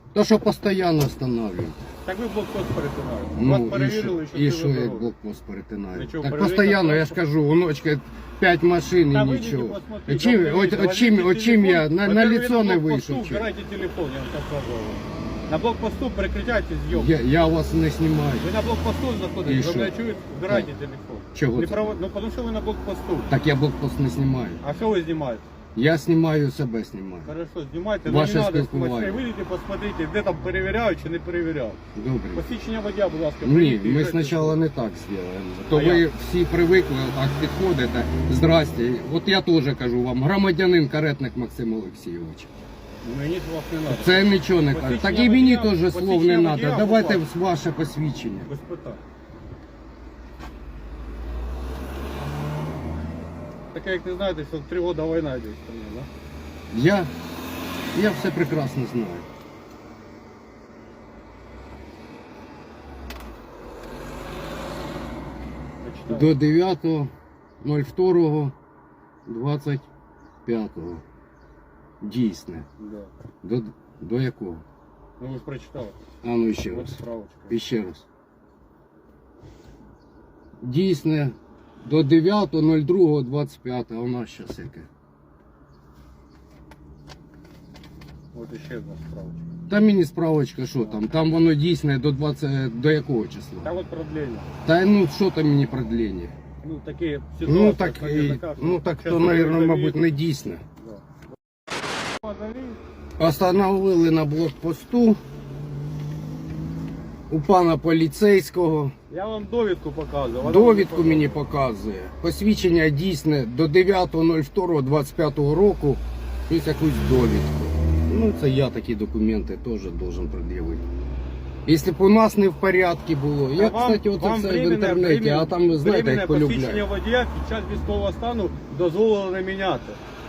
То, що постійно встановлюють. Так ви блокпост перетинали. Ну, Вас і що, перевірили, що і що як блокпост перетинаю? Нічого, Так перевірка постійно, я ж транспорту. кажу, у ночки 5 машин Та і вийдіть нічого. посмотрите, Чим, от, от чим, от чим я телефон. на, на ви лицо не блокпосту вийшов? Чим? Вбирайте телефон, я вам так сказав. На блокпосту перекричайте зйомку. Я, я вас не знімаю. Ви на блокпосту І знаходитесь, що? ви мене чуєте? Вбирайте телефон. Чого Не це? право... Ну, тому що ви на блокпосту. Так я блокпост не знімаю. А що ви знімаєте? Я знімаю себе знімаю. Хорошо, знімайте, Ваше не треба спілкування. Вийдіть, посмотрите, де там перевіряють чи не перевіряють. Добре. Посвідчення водія, будь ласка, Ні, прийдіть і ми спочатку не так зробимо. То А ви як? всі привикли, так підходите. Здрасте. От я теж кажу вам, громадянин каретник Максим Олексійович. Мені з вас не треба. Це нічого не каже. Так і мені теж слов не треба. Давайте ваше посвідчення. Без питань. Таке, як не знаєте, що три роки війна йде в стране, да? Я, я все прекрасно знаю. До 9.02.25. Дійсне. Да. До, до якого? Ну ви ж прочитали. А ну ще От раз. справочка. І ще раз. Дійсне до 9.02.25. У нас зараз яке? От іще одна справочка. Та мені справочка, що там? Там воно дійсне до 20, до якого числа? Та от продлення. Та ну що там мені продлення? Ну такі ситуації. Ну так, і, ну так то, розумієте. мабуть, не дійсне. Да. Остановили на блокпосту у пана поліцейського. Я вам довідку показую. Довідку мені показує. Посвідчення дійсне до 9.02.25 року. Ось якусь довідку. Ну, це я такі документи теж должен пред'явити. Якщо б у нас не в порядку було. Я, вам- кстати, оце вам все в временне- інтернеті, временне- а там ви знаєте, временне як посвідчення полюбляють. водія під час військового стану дозволено не міняти.